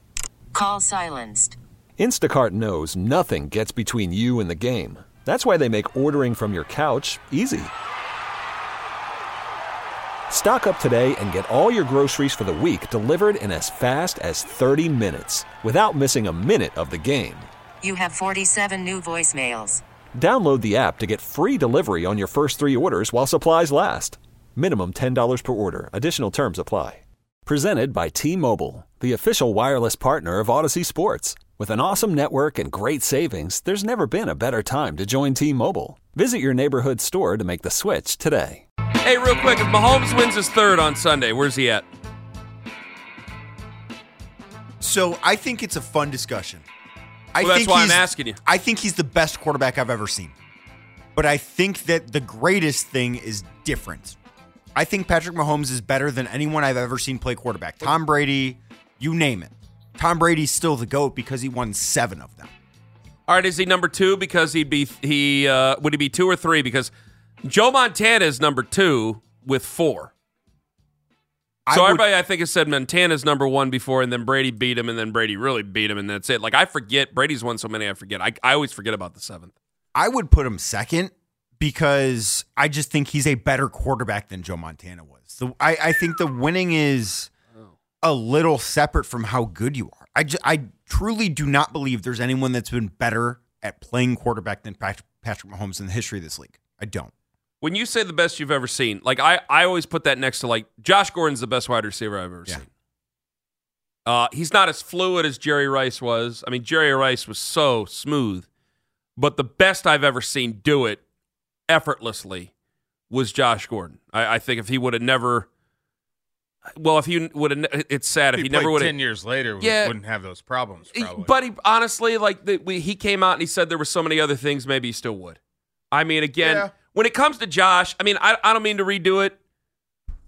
Call silenced. Instacart knows nothing gets between you and the game. That's why they make ordering from your couch easy. Stock up today and get all your groceries for the week delivered in as fast as 30 minutes without missing a minute of the game. You have 47 new voicemails. Download the app to get free delivery on your first three orders while supplies last. Minimum $10 per order. Additional terms apply. Presented by T Mobile, the official wireless partner of Audacy Sports. With an awesome network and great savings, there's never been a better time to join T Mobile. Visit your neighborhood store to make the switch today. Hey, real quick, if Mahomes wins his third on Sunday, where's he at? So I think it's a fun discussion. I Well, that's think why I'm asking you. I think he's the best quarterback I've ever seen. But I think that the greatest thing is different. I think Patrick Mahomes is better than anyone I've ever seen play quarterback. Tom Brady, you name it. Tom Brady's still the GOAT because he won seven of them. All right, is he number two because he'd be he uh, would he be two or three because Joe Montana is number two with four. I So would- everybody I think has said Montana's number one before, and then Brady beat him, and then Brady really beat him, and that's it. Like I forget Brady's won so many, I forget. I, I always forget about the seventh. I would put him second because I just think he's a better quarterback than Joe Montana was. So I, I think the winning is a little separate from how good you are. I, ju- I truly do not believe there's anyone that's been better at playing quarterback than Patrick Mahomes in the history of this league. I don't. When you say the best you've ever seen, like I, I always put that next to like Josh Gordon's the best wide receiver I've ever Yeah. seen. Uh, he's not as fluid as Jerry Rice was. I mean, Jerry Rice was so smooth, but the best I've ever seen do it effortlessly was Josh Gordon. I, I think if he would have never, well, if he would have, it's sad if he, he never would have. ten years later, we Yeah. wouldn't have those problems. Probably. But he honestly, like the, we, he came out and he said there were so many other things. Maybe he still would. I mean, again, Yeah. when it comes to Josh, I mean, I, I don't mean to redo it.